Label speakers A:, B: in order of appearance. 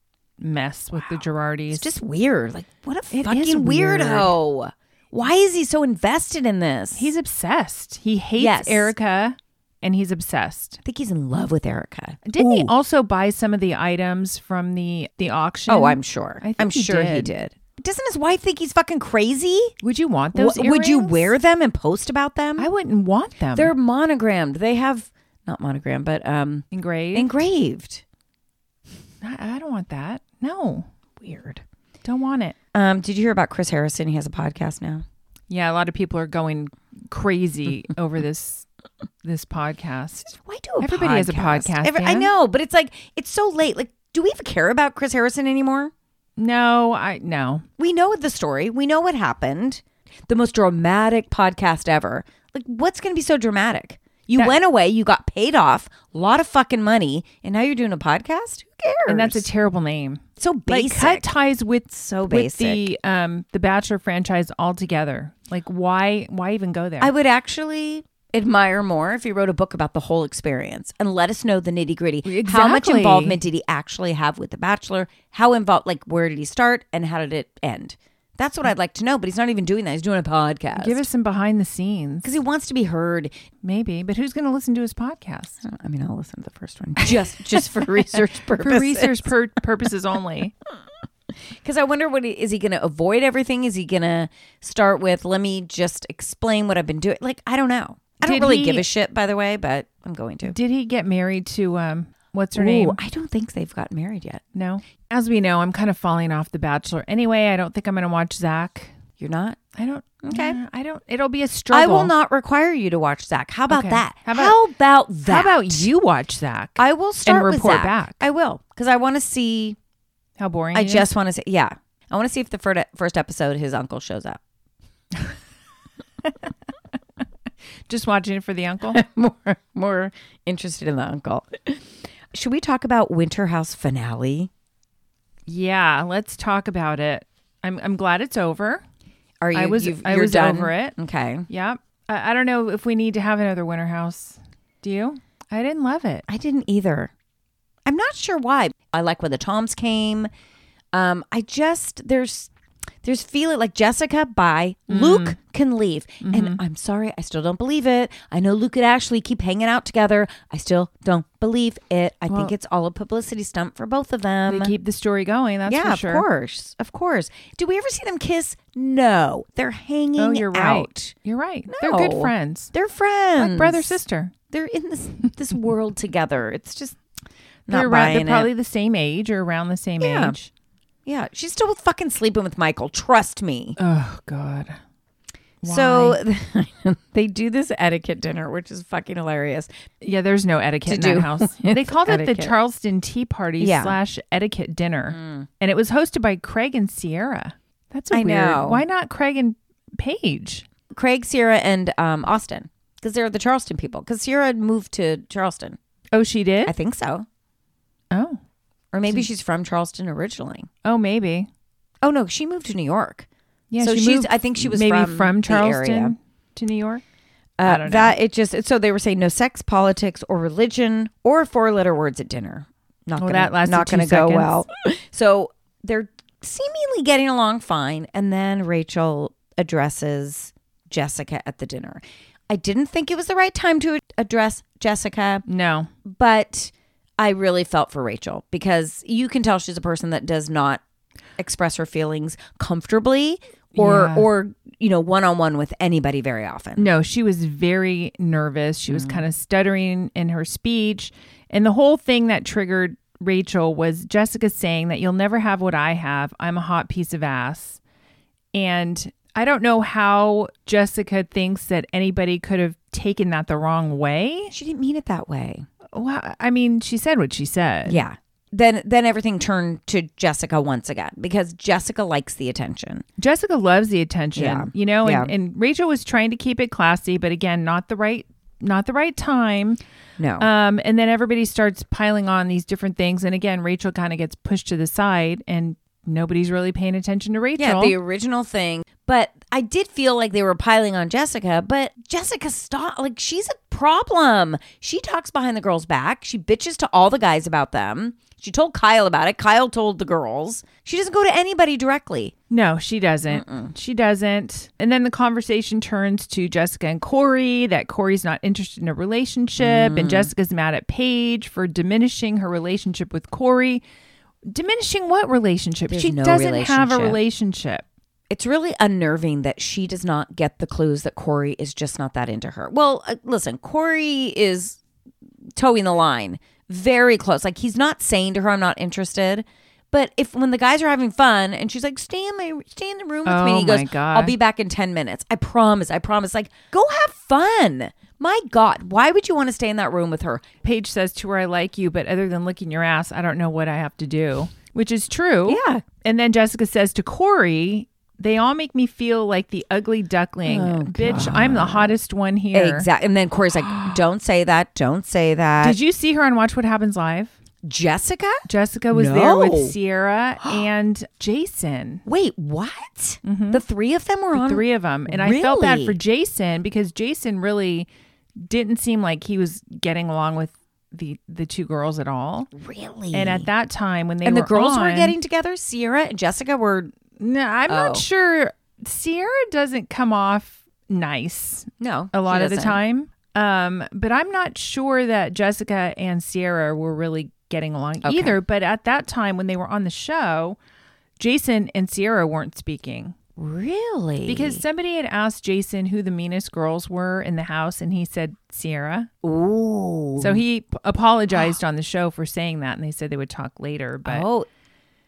A: mess with the Girardis.
B: It's just weird. Like, what a
A: It is
B: fucking
A: weird.
B: weirdo. Why is he so invested in this?
A: he's obsessed. He hates
B: Yes.
A: Erica, and he's obsessed.
B: I think he's in love with Erica.
A: Didn't he
B: Ooh.
A: also buy some of the items from the the auction?
B: Oh, I'm sure.
A: I think
B: I'm
A: he
B: sure he
A: did.
B: did. Doesn't his wife think he's fucking crazy?
A: Would you want those?
B: Wh- would you
A: earrings?
B: wear them and post about them?
A: I wouldn't want them.
B: They're monogrammed. They have not monogrammed, but um
A: engraved.
B: engraved.
A: I, I don't want that. No,
B: Weird.
A: don't want it.
B: Um, did you hear about Chris Harrison? He has a podcast now.
A: Yeah, a lot of people are going crazy over this this podcast.
B: Why do a
A: Everybody has a podcast,
B: I
A: Hannah.
B: know, but it's like it's so late. Like, do we even care about Chris Harrison anymore?
A: No, I no.
B: We know the story. We know what happened. The most dramatic podcast ever. Like, what's going to be so dramatic? You
A: That-
B: went away, you got paid off, a lot of fucking money, and now you're doing a podcast? Who cares?
A: And that's a terrible name.
B: so
A: Like
B: basic.
A: cut ties with
B: So
A: with the um the Bachelor franchise altogether. Like why why even go there?
B: I would actually admire more if he wrote a book about the whole experience and let us know the nitty gritty. How much
A: Exactly.
B: involvement did he actually have with The Bachelor? How involved, like, where did he start and how did it end? That's what I'd like to know, but he's not even doing that. He's doing a podcast.
A: Give us some behind the scenes,
B: because he wants to be heard.
A: maybe. But who's going to listen to his podcast?
B: I mean, I'll listen to the first one just just for research purposes.
A: For research pur- purposes only.
B: Because I wonder what he, is he going to avoid everything? Is he going to start with? Let me just explain what I've been doing. Like I don't know. I don't
A: Did
B: really
A: he-
B: give a shit, by the way, but I'm going to.
A: Did he get married to um what's her
B: Ooh,
A: name?
B: I don't think they've got married yet.
A: No. As we know, I'm kind of falling off The Bachelor. Anyway, I don't think I'm going to watch Zach.
B: You're not.
A: I don't.
B: Okay.
A: Nah, I don't. It'll be a struggle.
B: I will not require you to watch Zach. How about
A: Okay.
B: that?
A: How about-
B: about that?
A: How about you watch Zach?
B: I will start with
A: report
B: Zach.
A: back?
B: I will because I want to see.
A: How boring.
B: I
A: it is.
B: just want to see. Yeah, I want to see if the fir- first episode his uncle shows up.
A: just watching it for the uncle.
B: more more interested in the uncle. Should we talk about Winter House finale?
A: yeah, let's talk about it. I'm I'm glad it's over.
B: Are you?
A: I was-
B: you've-
A: I
B: you're
A: was
B: done?
A: over it.
B: Okay.
A: Yep. I, I don't know if we need to have another Winter House. Do you? I didn't love it.
B: I didn't either. I'm not sure why. I like when the Toms came. Um, I just there's there's feeling like Jessica bye,
A: Mm-hmm.
B: Luke can leave, and I'm sorry, I still don't believe it. I know Luke and Ashley keep hanging out together. I still don't believe it. I think it's all a publicity stunt for both of them.
A: They keep the story going. That's
B: yeah,
A: for sure.
B: of course, of course. Do we ever see them kiss? No, they're hanging
A: Oh, you're
B: out.
A: right. You're right. They're good
B: No.
A: friends.
B: They're friends,
A: Like brother sister.
B: They're in this this world together. It's just not
A: They're, around,
B: buying
A: they're probably
B: it.
A: the same age or around the same
B: Yeah.
A: age.
B: Yeah, she's still fucking sleeping with Michael. Trust me.
A: Oh God.
B: So they do this etiquette dinner, which is fucking hilarious.
A: Yeah, there's no etiquette in
B: To do.
A: that house. They called it the
B: etiquette.
A: Charleston Tea Party
B: Yeah. Mm.
A: slash etiquette dinner, and it was hosted by Craig and Sierra. That's a
B: I
A: weird.
B: know.
A: Why not Craig and Paige?
B: Craig, Sierra, and um, Austin, because they're the Charleston people. Because Sierra moved to Charleston,
A: Oh, she did.
B: I think so,
A: oh,
B: or maybe she's from Charleston originally.
A: oh, maybe.
B: Oh no, she moved to New York.
A: Yeah,
B: So
A: she
B: she's-
A: moved
B: I think she was
A: maybe
B: from the area.
A: Charleston to New York. I
B: Uh,
A: don't know.
B: That it just so they were saying no sex, politics, or religion, or four letter words at dinner. Not
A: Well,
B: gonna,
A: that lasted
B: not
A: two
B: gonna go
A: seconds.
B: well. so they're seemingly getting along fine, and then Rachel addresses Jessica at the dinner. I didn't think it was the right time to address Jessica,
A: No,
B: but I really felt for Rachel because you can tell she's a person that does not express her feelings comfortably or
A: Yeah.
B: or you know one on one with anybody very often.
A: No, she was very nervous. She was
B: Mm.
A: kind of stuttering in her speech. And the whole thing that triggered Rachel was Jessica saying that you'll never have what I have. I'm a hot piece of ass. And I don't know how Jessica thinks that anybody could have taken that the wrong way.
B: She didn't mean it that way.
A: Well, I mean, she said what she said.
B: Yeah. Then then everything turned to Jessica once again because Jessica likes the attention.
A: Jessica loves the attention,
B: Yeah.
A: you know, and,
B: Yeah.
A: and Rachel was trying to keep it classy, but again, not the right not the right time.
B: No.
A: Um, and then everybody starts piling on these different things. And again, Rachel kind of gets pushed to the side and nobody's really paying attention to Rachel.
B: yeah, the original thing. But I did feel like they were piling on Jessica, but Jessica stop like she's a problem. She talks behind the girls' back. She bitches to all the guys about them. She told Kyle about it. Kyle told the girls. She doesn't go to anybody directly.
A: no, she doesn't. She doesn't. And then the conversation turns to Jessica and Corey that Corey's not interested in a relationship
B: Mm.
A: and Jessica's mad at Paige for diminishing her relationship with Corey. Diminishing what relationship?
B: There's
A: she
B: no
A: doesn't have a
B: relationship.
A: relationship.
B: It's really unnerving that she does not get the clues that Corey is just not that into her. Well, uh, listen, Corey is towing the line very close. Like he's not saying to her, "I'm not interested." But if when the guys are having fun and she's like, "Stay in my stay in the room with me,"
A: Oh
B: and he goes,
A: my God.
B: "I'll be back in ten minutes. I promise. I promise." Like, go have fun. My God, why would you want to stay in that room with her?
A: Paige says to her, I like you, but other than licking your ass, I don't know what I have to do, which is true.
B: Yeah.
A: And then Jessica says to Corey, they all make me feel like the ugly duckling.
B: Oh,
A: Bitch, I'm the hottest one here.
B: Exactly. And then Corey's like, "Don't say that. Don't say that."
A: Did you see her on Watch What Happens Live?
B: Jessica?
A: Jessica was there
B: No.
A: with Sierra and Jason.
B: Wait, what? The three of them were on
A: Mm-hmm. Three of them. And I felt bad
B: Um, Really?
A: for Jason because Jason really didn't seem like he was getting along with the the two girls at all.
B: Really?
A: And at that time when they
B: and the
A: were
B: girls were
A: on-
B: getting together. Sierra and Jessica were
A: No, I'm
B: Oh.
A: not sure. Sierra doesn't come off nice
B: no
A: a lot
B: she
A: of the
B: doesn't.
A: time. Um, but I'm not sure that Jessica and Sierra were really getting along
B: Okay.
A: either. But at that time when they were on the show, Jason and Sierra weren't speaking
B: Really?
A: because somebody had asked Jason who the meanest girls were in the house, and he said Sierra.
B: ooh,
A: So he p- apologized on the show for saying that, and they said they would talk later. But
B: oh,